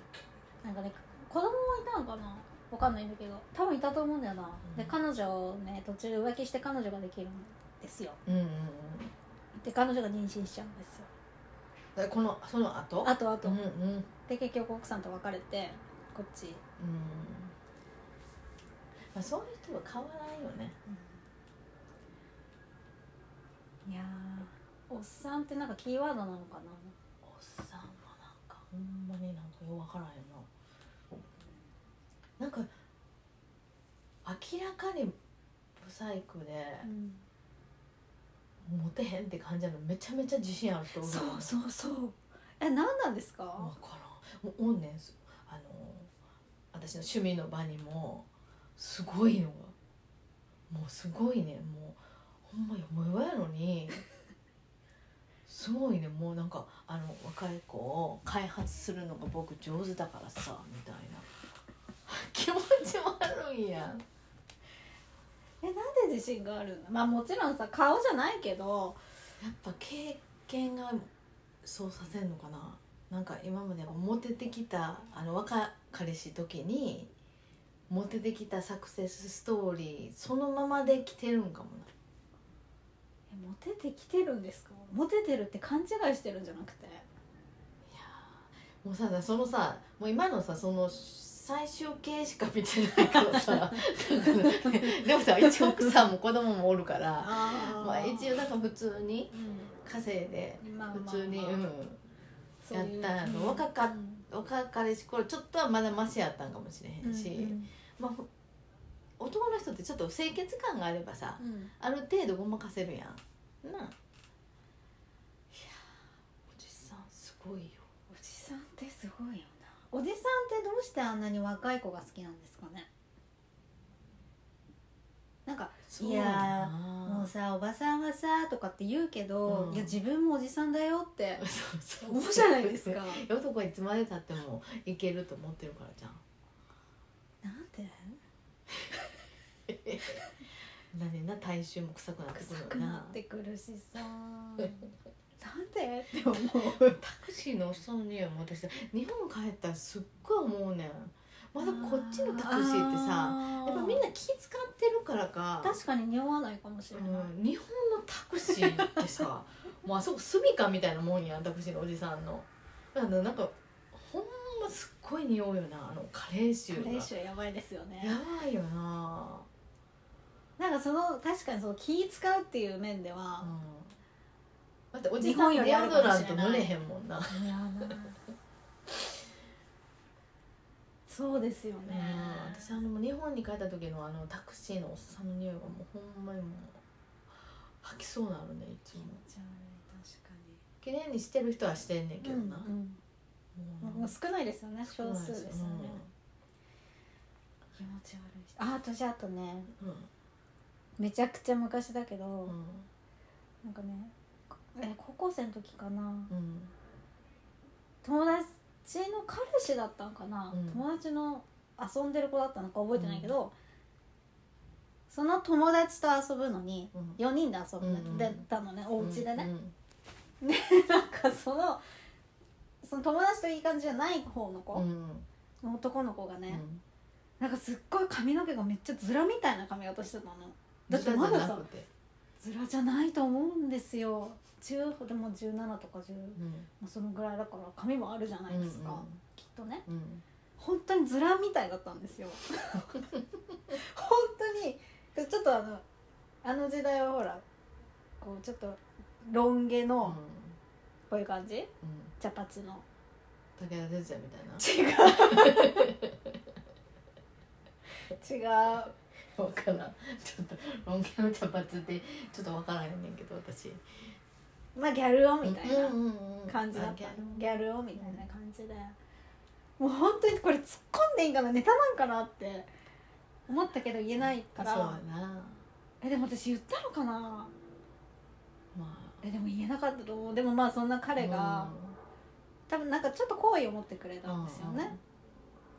なんかね子供もいたのかなわかんないんだけど多分いたと思うんだよなで彼女をね途中で浮気して彼女ができるんですようんうんうんで彼女が妊娠しちゃうんですよだからこのその後あとあと、うんうんで結局奥さんと別れてこっち、うんまあ、そういう人は変わらないよねいやーおっさんってなんかキーワードなのかなおっさんはなんかほんまになんかようわからへんななんか明らかにブサイクでモテへんって感じなのめちゃめちゃ自信ある人おるそううそうそうえ何なんですか分からんもうおんねんすあの私の趣味の場にもすごいのがもうすごいねもうほんまよもややのにすごいねもうなんかあの若い子を開発するのが僕上手だからさみたいな 気持ち悪いやんえなんで自信があるのまあもちろんさ顔じゃないけどやっぱ経験がそうさせんのかななんか今までモテてきたあの若彼氏時にモテてきたサクセスストーリーそのままで来てるんかもなえモテてきてるんですかモテてるって勘違いしてるんじゃなくていやーもうさそのさもう今のさその最終形しか見てないからさ でもさ一応奥さんも子供もおるからあまあ、一応なんか普通に稼いでうん、まあまあ、普通に、まあうんそういうやったのうん若かっ若彼氏頃ちょっとはまだマシやったんかもしれへんし、うんまあ、ほ男の人ってちょっと清潔感があればさうんうんある程度ごまかせるやんなあいやーおじさんすごいよおじさんってすごいよなおじさんってどうしてあんなに若い子が好きなんですかねなんかそういやーもなうさおばさんはさとかって言うけど、うんいや自分もおじさんだよ ってあそうそう思うじゃないです か男はいつまでたってもいけると思ってるからじゃんなんでなんでな体臭も臭くなってく臭るよくなってくるし さなんでって思うタクシーのおっさんの匂いも私日本帰ったらすっごい思うねんまだこっちのタクシーってさあーやっぱみんな気使ってるからか確かに匂わないかもしれない、うん、日本のタクシーって さもうあそこ住みかみたいなもんやんタクシーのおじさんのだからなんかほんますっごい匂うよなあのカレー臭がカレー臭やばいですよねやばいよな、なんかその確かにその気使うっていう面ではうん、、だっておじさん日本よりデあオるドかもラしンれないト塗れへんもんな、いやーそうですよねうん、、私あの日本に帰った時のあのタクシーのおっさんの匂いがもうほんまにもう吐きそうなるねいつ気も持ち悪い綺麗にしてる人はしてんねんけど確かな、に、うんうん、もうもう少ないですよね少数ですよね、うん気持ち悪い人ああとじゃああとねうめちゃくちゃ昔だけど、んうんなんかねこえ高校生の時かなうん友達の彼氏だったんかな、うん友達の遊んでる子だったのか覚えてないけど、その友達と遊ぶのにうん4人で遊ぶんだうんでたのねお家でね、うんなんかそのその友達といい感じじゃない方のう子、んの男の子がうね、んなんかすっごい髪の毛がめっちゃズラみたいな髪型してたのだってズラまじゃだなさくてズラじゃないと思うんですよ10でも17とか10うんまあそのぐらいだから髪もあるじゃないですか、きっとねうんうん本当にズラみたいだったんです よ本当にちょっとあのあの時代はほらこうちょっとロン毛うんのこういう感じ、うん茶髪の武田鉄矢みたいな違う違う分からんちょっとロン毛の茶髪でちょっと分からへんねんけど私まあギャル男みたいなうんうんうん感じだったあギャルギャル男みたいな感じでもう本当にこれ突っ込んでいいんかなネタなんかなって思ったけど言えないかそうやらなえでも私言ったのかなまあえでも言えなかったと思うでもまあそんな彼が、多分なんかちょっと好意を持ってくれたんですよね、